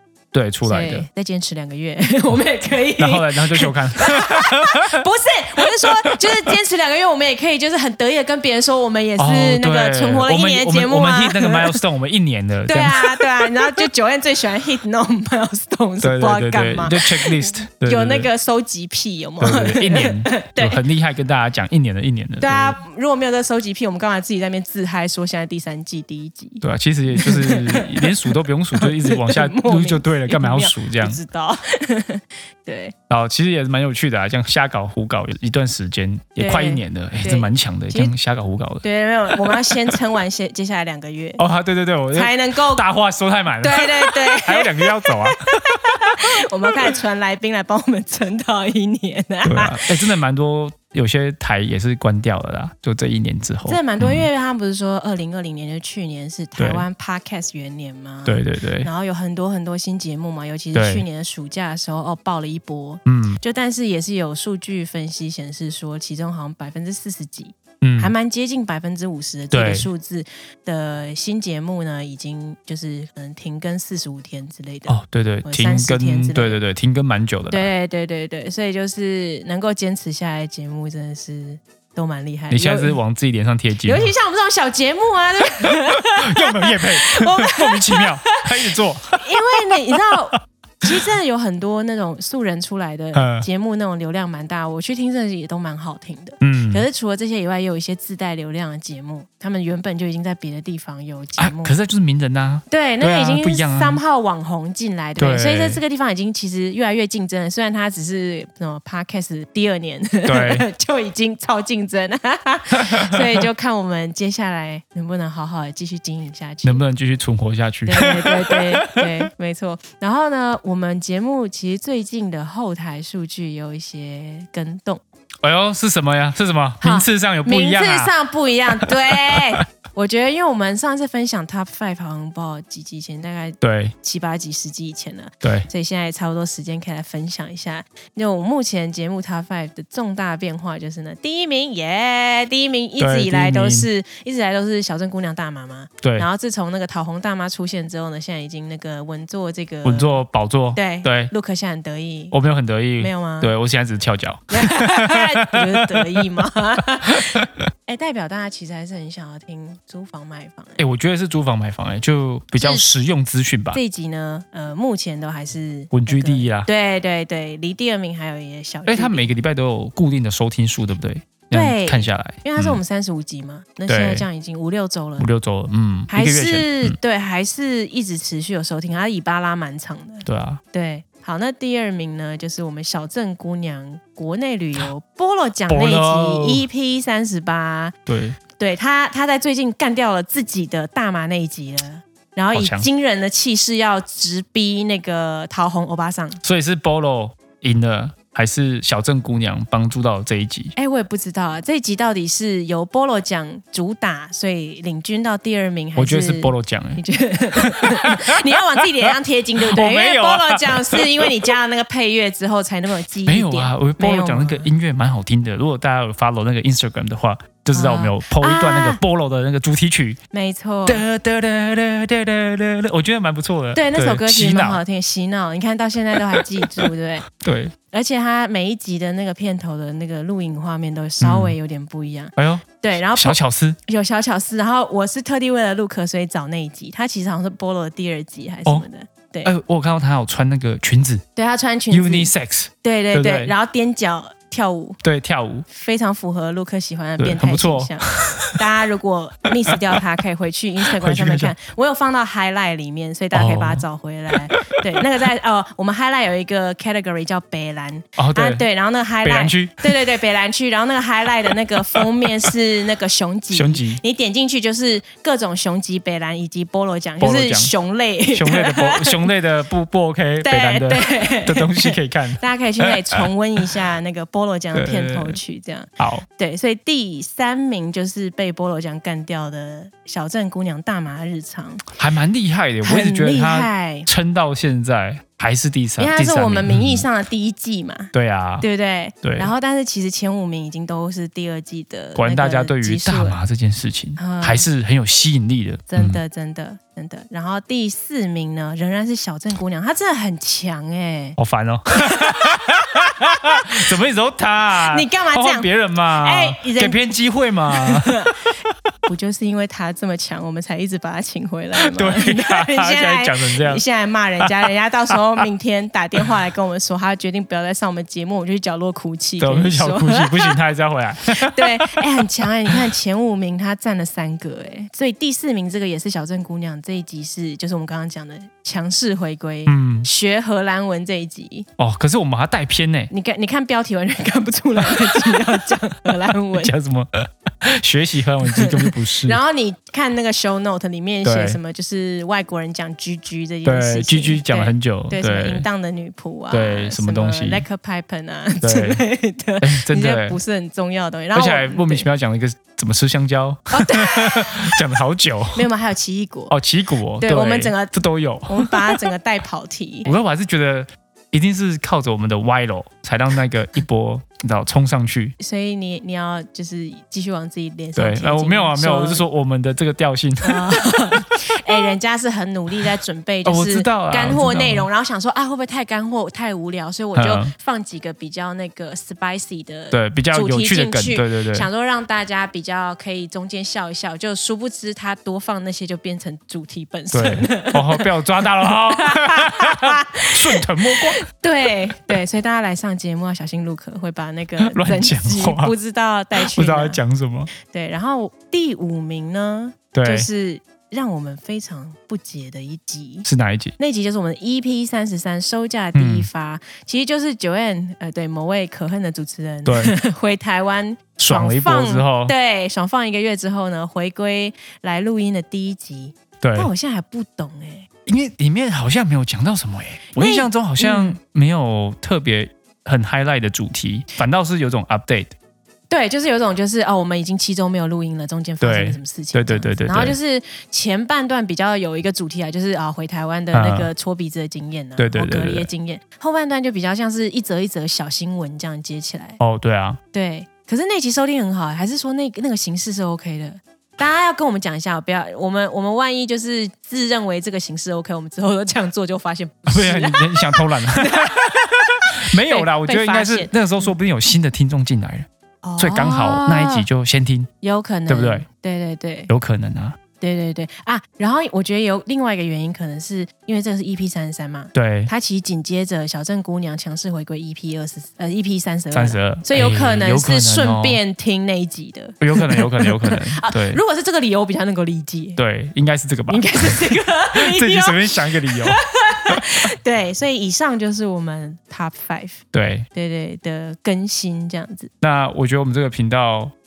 对，出来所的以。再坚持两个月， 我们也可以。然后呢，然后就休刊。 不是，我是说，就是坚持两个月，我们也可以，就是很得意的跟别人说，我们也是那个哦对存活了一年的节目我们我啊们。我们 hit 那个 milestone，我们一年的这对样。啊，对啊，然后就九燕最喜欢 hit 那种 milestone，是对啊不知道对对干对，嘛就。checklist 对对对有那个收集癖有吗对？对 对一年，对有很厉害，跟大家讲一年的，一年的。对啊，如果没有这收集癖，我们干嘛自己在那边自嗨说现在第三季第一集对，？对啊，其实也就是 连数都不用数，就一直往下莫撸名就对了，干嘛要数这样不？知道。 对，然后哦其实也是蛮有趣的啊，这样瞎搞胡搞一段时间，也对快一年了，哎，对这蛮强的，其这实样瞎搞胡搞的。对，没有，我们要先撑完接接下来两个月， 哦，啊对对对，我才能够。大话说太满了， 对对对， 还有两个月要 走啊。我们要开始传来宾来帮我们撑到一年 对啊。 啊，哎，真的蛮多，有些台也是关掉了啦，就这一年之后真。的蛮多，嗯因为他们不是说二零二零年，就是去年是台湾 podcast 元年嘛，，对对对，然后有很多很多新节目嘛，尤其对是去年的暑假的时候，哦，爆了一波。嗯就但是也是有数据分析显示说，其中好像百分之四十几，嗯还，蛮接近百分之五十的这对个数字的新节目呢，已经就是可能停更四十五天之类的。哦，对对，呃停30更天之类，的对对对，啊停更蛮久的。，对对对对，所以就是能够坚持下来的节目，真的是都蛮厉害的。你现在是尤往自己脸上贴金尤吗， 其像我们这种小节目啊， 对不对又没有叶配， 我 莫名其 妙，他一直做，因为你你知道，其实真的有很多那种素人出来的嗯节目，那种流量蛮大，我去听真的也都蛮好听的。嗯可是除了这些以外，也有一些自带流量的节目，他们原本就已经在别的地方有节啊，目，可是就是名人呐，对，那对啊个已经不一样啊三号网红进来，对不对？对所以在这个地方已经其实越来越竞争了。虽然他只是什么 podcast 第二年，对 就已经超竞争， 所以就看我们接下来能不能好好的继续经营下去。能不能继续存活下去对？对对对对，没错。然后呢，我们节目其实最近的后台数据有一些跟动，哎呦，是什么呀？是什么？名次上有不一名样字啊？上不一样。对，我觉得因为我们上次分享 Top Five 好像不知道几集以前，大概对七八集、十集以前了。对，所以现在差不多时间可以来分享一下，那我目前节目 Top Five 的重大变化就是呢，第一名耶第一名一直以来都是一直以来都是小镇姑娘大妈妈，对然后自从那个讨红大妈出现之后呢，现在已经那个稳坐这个稳，坐宝座，对对，陆克现在很得意，我没有很得意没，有啊吗？ 对我现在只是翘脚，不是得意吗？ 哎，代表大家其实还是很想要听租房买房、哎哎，我觉得是租房买房，哎，就比较是实用资讯吧这，一集呢，呃，目前都还是稳居第一。一啦。对对对，离第二名还有一些小距哎，离。他每个礼拜都有固定的收听数，对不对？这样对看下来，因为它是我嗯们三十五集嘛，那现在对这样已经五六周了五，六周了，嗯，一还个月前是、嗯对，还是一直持续有收听，它尾巴拉蛮长的。对啊，对，好，那第二名呢，就是我们小镇姑娘国内旅 游菠萝奖那 Bolo 一集 EP 三十八，对，对他，他在最近干掉了自己的大麻那一集了。然后好以强惊人的气势要直逼那个桃红欧巴桑。所以是 Bolo 赢了，还是小镇姑娘帮助到这一集？哎，我也不知道啊，这一集到底是由 Bolo 奖主打，所以领军到第二名，还我觉得是 Bolo 奖哎你，觉得 你要往自己脸上贴金，对不对？我没有啊因为 Bolo 奖是因为你加了那个配乐之后才那么有记忆点。没有啊，我没有 Bolo 讲那个吗音乐蛮好听的，如果大家有 follow 那个 Instagram 的话，就知道我们有 PO 一段那个啊 Bolo 的那个主题曲，没错。哒哒哒哒哒哒哒哒，我觉得蛮不错的。对，那首歌其洗实蛮好脑，听，洗脑，你看到现在都还记住，对不 对？对，而且它每一集的那个片头的那个录影画面都稍微有点不一样，哎呦，对。然后小巧思有小巧思，然后我是特地为了录可所以找那一集，它其实好像是菠萝的第二集还是什么的。对哎、我有看到她有穿那个裙子对他穿裙子， ，unisex，对对对不对，对然后踮脚跳舞，对，跳舞，非常符合陆克喜欢的对变很态不错形哦象。大家如果 miss 掉它，可以回 去 Instagram 回去上面看一下看，我有放到 highlight 里面，所以大家可以把它找回来。对，那个在哦，我们 highlight 有一个 category 叫北兰哦，对，啊，对，然后那个北南 highlight。区对对对，北兰区，然后那个 highlight 的那个封面是那个熊脊，雄吉你点进去就是各种熊级北兰以及菠萝奖，菠就萝是奖熊类。熊类的不熊类的不不 OK，北南对的对的东西可以看。 大家可以去那 里重温一下那个菠萝奖的片头曲，这样好，对。所以第三名就是被菠萝奖干掉的小镇姑娘大麻日常，还蛮厉害的，我一直很觉得厉他害，撑到现在还是第三因为，它第是三名我们名义、嗯上的第一季嘛，对啊，对不对？对然后但是其实前五名已经都是第二季的，果然大家对于大。麻这件事情嗯还是很有吸引力的，真嗯的，真的，真的。然后第四名呢，仍然是小镇姑娘，她真的很强哎、好烦哦。 怎么一直都他啊？你干嘛这换样换别人嘛？哎人给别人机会 嘛？不就是因为她这么强，我们才一直把她请回来吗？ 对 啊，你现现在在讲成这样你，现在骂人 家，人家到时候明天打电话来跟我们说，他决定不要再上我们节目，我就去角落哭泣。对，我跟们你就小说哭泣，不行， 他还是要回来。 对，哎、很强哎、你看前五名他占了三个哎、所以第四名这个也是小镇姑娘这一集是就是我们刚刚讲的强势回归。嗯，学荷兰文这一集，哦，可是我们还带偏呢，。你看你看标题完全看不出来这集要讲荷兰文讲什么 学习和文字根本就不是。 然后你看那个 show note 里面写对什么，就是外国人讲 “gg” 这件事对情。 ，G G 讲了很久，对，什么淫荡的女仆啊，对什么东西 l e c k e r pipe 啊 对之类的，哎 真你的这欸不，是很重要的东西。然而后且我哦还莫名其妙讲了一个怎么吃香蕉， 讲了好久。对没有嘛，还有奇异果，哦，奇异果，对我们整个这都有。我们把它整个带跑题 我。跟我还是觉得一定是靠着我们的歪楼，才让那个一波你知道冲上去。所以你你要就是继续往自己脸上对贴，金。呃，我没有啊，没有，我是说，说我们的这个调性。啊哎，人家是很努力在准备，哦，就我知是道了，干货我知道内容，然后想说啊，会不会太干货太无聊，所以我就嗯放几个比较那个 spicy 的 对比较有趣的梗，主题进去对对对，想说让大家比较可以中间笑一笑，就殊不知他多放那些就变成主题本身了。对，哦，被我抓到了哦，顺藤摸瓜。 对对，所以大家来上节目要小心陆可会把那个 乱整讲集话不知道带去不知道哪在讲什么。对，然后第五名呢，对，就是让我们非常不解的一集。是哪一集？那集就是我们的 EP 三十三收价第一嗯发，其实就是九 N 呃对某位可恨的主持人对， 回台湾爽了一波放之后，对爽放一个月之后呢，回归来录音的第一集，对，但我现在还不懂哎、因为里面好像没有讲到什么诶、我那印象中好像没有特别很 highlight 的主题，反倒是有种 update。对，就是有一种就是哦，我们已经七周没有录音了，中间发生了对什么事情？对对对对对然后就是前半段比较有一个主题啊，就是啊回台湾的那个搓鼻子的经验啊，对对对对或隔离的对经验。后半段就比较像是一则一则小新闻这样接起来。哦，对啊，对，可是那集收听很好，还是说那个那个形式是 OK 的？大家要跟我们讲一下，不要我们我们万一就是自认为这个形式 OK，我们之后都这样做就发现不不是是你啊。你想偷 懒了？没有啦，被我觉得应被该发是现那个时候说不定有新的听众进来了，所以刚好那一集哦就先听，有可能，对不对？对对对，有可能啊。对对对啊，然后我觉得有另外一个原因，可能是因为这个是 EP 三十三嘛，对，它其实紧接着《小镇姑娘》强势回归 EP 二十呃 EP 三十三二，十二，所以有可哎能有是顺哦便听那一集的。有 可能，有可能，有可能，对啊如果是这个理由，我比较能够理解，对，应该是这个吧应。该是这个 自理己由随。便想一个理由，对，所以以上就是我们 Top Five 对，对对的更新这样子。那我觉得我们这个频道